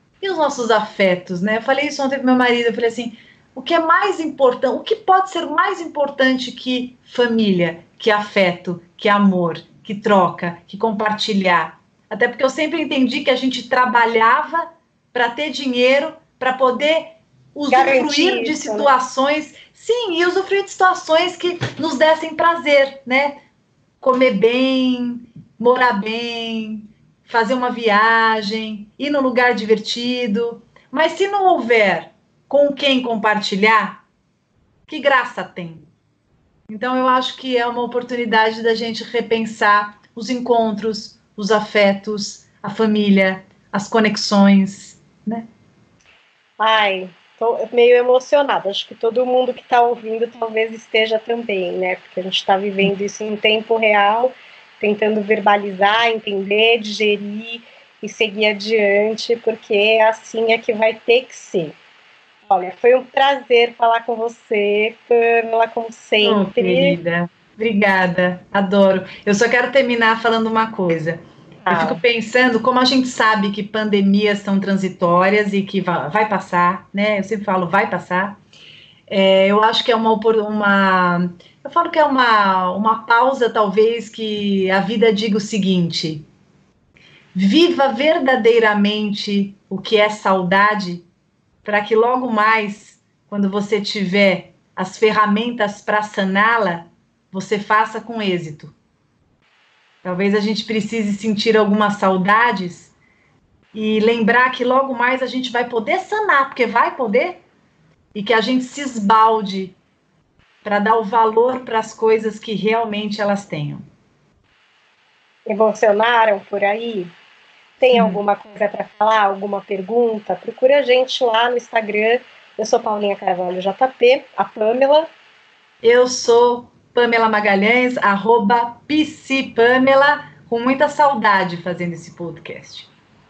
E os nossos afetos, né? Eu falei isso ontem para meu marido, eu falei assim, o que é mais importante, o que pode ser mais importante que família, que afeto, que amor, que troca, que compartilhar? Até porque eu sempre entendi que a gente trabalhava para ter dinheiro, para poder usufruir de né? situações, né? sim, e usufruir de situações que nos dessem prazer, né? Comer bem, morar bem, fazer uma viagem, ir num lugar divertido. Mas se não houver com quem compartilhar, que graça tem? Então eu acho que é uma oportunidade da gente repensar os encontros, os afetos, a família, as conexões, né? Ai, Estou meio emocionada. Acho que todo mundo que está ouvindo talvez esteja também, né? Porque a gente está vivendo isso em tempo real, tentando verbalizar, entender, digerir e seguir adiante, porque assim é que vai ter que ser. Olha, foi um prazer falar com você, Pamela, como sempre. Oh, querida, obrigada, adoro. Eu só quero terminar falando uma coisa. Eu fico pensando como a gente sabe que pandemias são transitórias e que vai passar, né? Eu sempre falo, vai passar. É, eu acho que é uma, uma. Eu falo que é uma, uma pausa, talvez, que a vida diga o seguinte: viva verdadeiramente o que é saudade, para que logo mais, quando você tiver as ferramentas para saná-la, você faça com êxito. Talvez a gente precise sentir algumas saudades e lembrar que logo mais a gente vai poder sanar, porque vai poder, e que a gente se esbalde para dar o valor para as coisas que realmente elas tenham. Emocionaram por aí? Tem hum. alguma coisa para falar, alguma pergunta? Procura a gente lá no Instagram. Eu sou Paulinha Carvalho JP, a Pamela. Eu sou Pamela Magalhães, arroba Pamela, com muita saudade fazendo esse podcast.